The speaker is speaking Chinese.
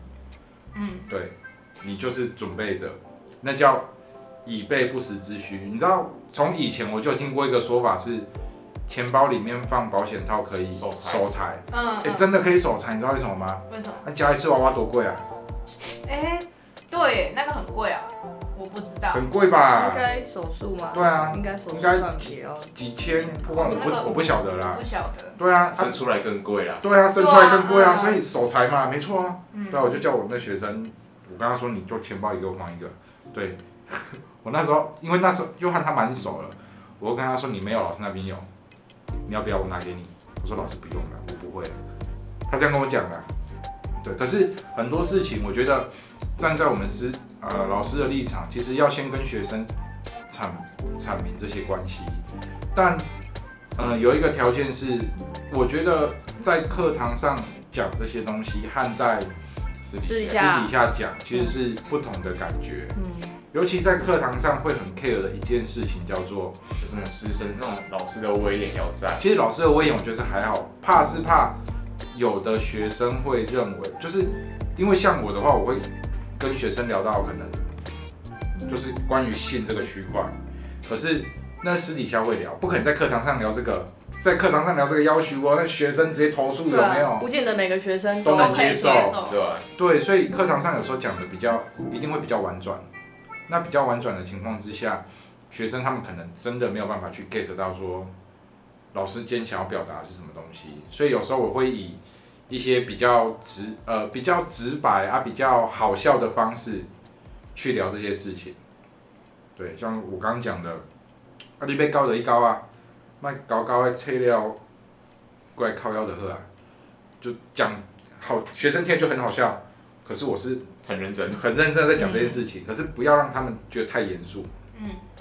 嗯，对，你就是准备着，那叫以备不时之需。你知道，从以前我就听过一个说法是，钱包里面放保险套可以守财守财，嗯，哎、嗯真的可以守财，你知道为什么吗？为什么？那、夹一次娃娃多贵啊，哎、对耶，那个很贵啊，我不知道。很贵应吧？该手术吗？啊对啊应该手术应该算比较几千，不管我那个不我不晓得啦不。晓得。对啊，啊生出来更贵啦。对啊，生出来更贵啊，对啊所以守财嘛，没错啊。嗯对啊，我就叫我那学生，我跟他说，你就钱包里给我放一个。对， 我那时候因为那时候约翰他蛮熟了，我就跟他说你没有，老师那边有，你要不要我拿给你？我说老师不用了，我不会了。他这样跟我讲的。对，可是很多事情，我觉得站在我们师呃老师的立场，其实要先跟学生阐阐明这些关系，但呃有一个条件是，我觉得在课堂上讲这些东西和在私试一底私下下底下讲其实是不同的感觉，嗯，尤其在课堂上会很 care 的一件事情叫做，就是那种师生那种老师的威严要在，其实老师的威严我觉得是还好，怕是怕有的学生会认为，就是因为像我的话，我会跟学生聊到可能就是关于性这个区块，可是那私底下会聊，不可能在课堂上聊这个，在课堂上聊这个要求哦，那学生直接投诉有对没啊，有不？见得每个学生都都能能能接接受受，对吧？对，所以课堂上有时候讲的比较一定会比较婉转。那比较婉转的情况之下，学生他们可能真的没有办法去 get 到说老师今天想要表达的是什么东西。所以有时候我会以一些比较直呃比较直白啊比较好笑的方式去聊这些事情。对，像我刚刚讲的，啊你被高的一高啊，卖高高的材料过来靠腰的喝啊，就讲好学生听就很好笑，可是我是很认真，很认真地在讲这件事情，可是不要让他们觉得太严肃。嗯，